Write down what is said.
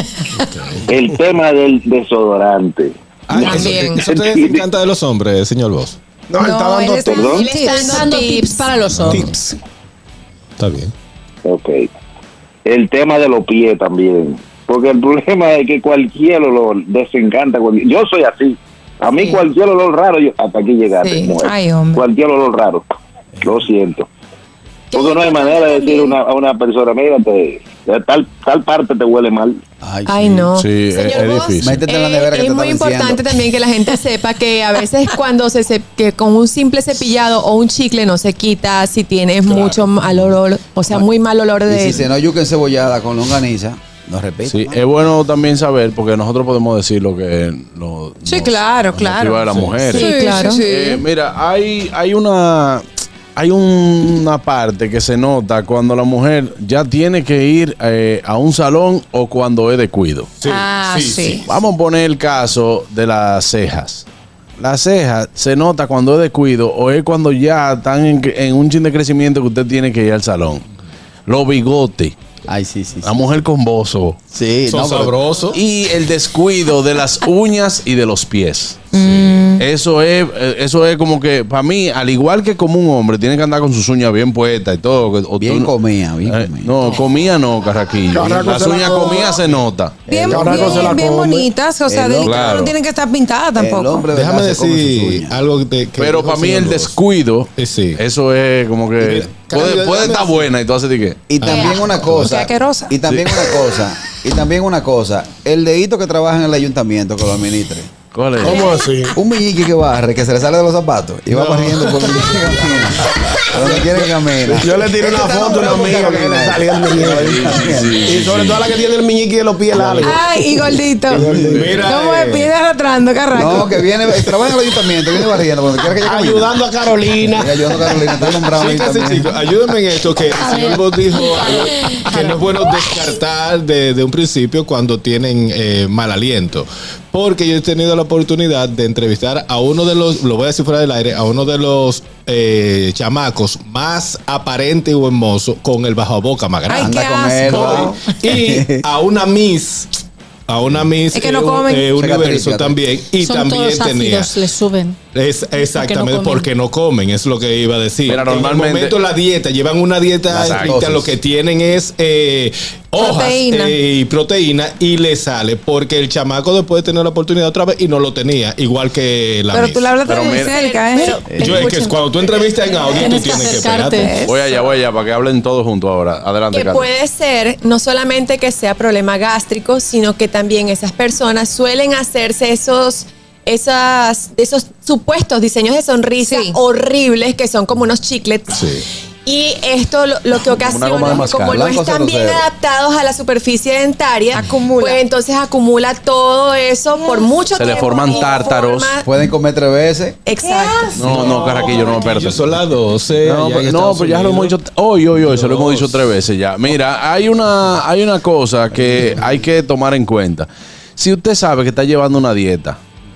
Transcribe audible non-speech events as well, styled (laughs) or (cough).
el tema del desodorante. Ah, eso, También. eso (laughs) te encanta de los hombres señor Vos No, él está No, dando él está- ¿Perdón? él está están dando dando tips para los hombres. tips. está bien Ok. El tema de los pies también. Porque el problema es que cualquier olor desencanta. cualquier- Yo soy así. A mí Sí. cualquier olor raro, yo, hasta aquí llegaste. Sí. mujer. Ay, hombre. Cualquier olor raro. Lo siento. ¿Qué Porque no hay otra manera de también? decir una- a una persona, mira, te- tal, tal parte te huele mal. Ay, sí. no. Sí, es- es Bosch, difícil. Métete en la nevera que es te muy están importante diciendo. también que (laughs) la gente sepa que a veces cuando se cep- que con un simple cepillado o un chicle no se quita si tienes mucho mal olor, o sea, muy mal olor Y si de se no yuca cebollada con longaniza, no repito. Sí, es bueno también saber porque nosotros podemos decir lo que lo, Sí, nos- claro, nos claro. motiva de las Sí. mujeres. Sí, claro. sí, sí. Eh, mira, hay, hay una hay un- una parte que se nota cuando la mujer ya tiene que ir eh, a un salón o cuando es de cuido. ah, sí. Vamos a poner el caso de las cejas. Las cejas se nota cuando es descuido o es cuando ya están en, en un chin de crecimiento que usted tiene que ir al salón. Los bigotes, Ay, sí, sí. la Sí, mujer con bozo sí son no, pero- sabrosos y el descuido de las uñas y de los pies. Mm. Eso es, eh, eso es como que, para mí, al igual que como un hombre, tiene que andar con sus uñas bien puestas y todo. que- o Bien tú no- comía, bien Eh, no, comía no, Carraquillo. Carraco Las se la uñas come. comía se nota. Bien, bien, bien bonitas, o sea, El delicadas, hombre- no tienen que estar pintadas tampoco. Déjame decir algo de- que. Pero para mí el descuido, eso es como que puede, Eh, Carraquillo, Ah, puede déjame estar decir- buena y tú haces de qué. Y también una cosa. asquerosa. Y también una cosa. Y también una cosa. El dedito que trabaja en el ayuntamiento que lo administre. ¿Cuál es? ¿Cómo así? Un meñique que barre, que se le sale de los zapatos. Y va barriendo por (laughs) (laughs) donde quiere que camina. Por donde quiere que camina. Yo le tiré Es que una está foto a una nombrado amiga porque que lo le que salía el le- Sí, meñique. sí, Y sobre sí. todo la que tiene el meñique de los pies largos. Ay, y gordito. ¿Cómo me pide arrastrando, carraco? No, que viene, trabaja en el ayuntamiento, viene barriendo, por donde quiera que llegue. camina. Ayudando a Carolina. Sí, ayudando a Carolina, está nombrado ahí Chicas y también. chicos, ayúdenme en esto que el señor Bot dijo algo que no es bueno descartar de, de un principio cuando tienen eh, mal aliento. Porque yo he tenido la oportunidad de entrevistar a uno de los, lo voy a decir fuera del aire, a uno de los eh, chamacos más aparente y buen mozo con el bajo boca más Ay, grande. qué Anda con él, asco. Y a una Miss. A una Miss Es que no eh, comen. eh, universo Fíjate, fíjate. también. Y Son también todos tenía. ácidos, les suben. Es, exactamente, comen. porque no comen, es lo que iba a decir. Mira, normalmente- En el momento la dieta, llevan una dieta Las estricta, cosas. lo que tienen es eh, hojas Proteína. eh, y proteína y le sale, porque el chamaco después de tener la oportunidad otra vez y no lo tenía, igual que la Pero Miss. tú le hablas Pero muy mira- cerca, ¿eh? Yo es que cuando tú entrevistas en audio, tú Tienes que tienes (laughs) que acercarte. esperarte. Voy allá, voy allá, para que hablen todos juntos ahora. Adelante, Que Carla. puede ser no solamente que sea problema gástrico, sino que también esas personas suelen hacerse esos esas esos supuestos diseños de sonrisa Sí. horribles que son como unos chiclets. Sí. Y esto lo, lo que goma de ocasiona, mascar, como no blanco están bien 00. adaptados a la superficie dentaria, Acumula. Mm. pues entonces acumula todo eso por mucho Se le tiempo. forman y tártaros. forma- Pueden comer tres veces. Exacto. No, no, Carraquillo, no, espérate. Yo son las 12. allá No, pero, en no, Estados pero ya lo hemos Unidos. dicho hoy, hoy, hoy, se lo hemos dicho tres veces ya. Mira, hay una, hay una cosa que hay que tomar en cuenta. Si usted sabe que está llevando una dieta,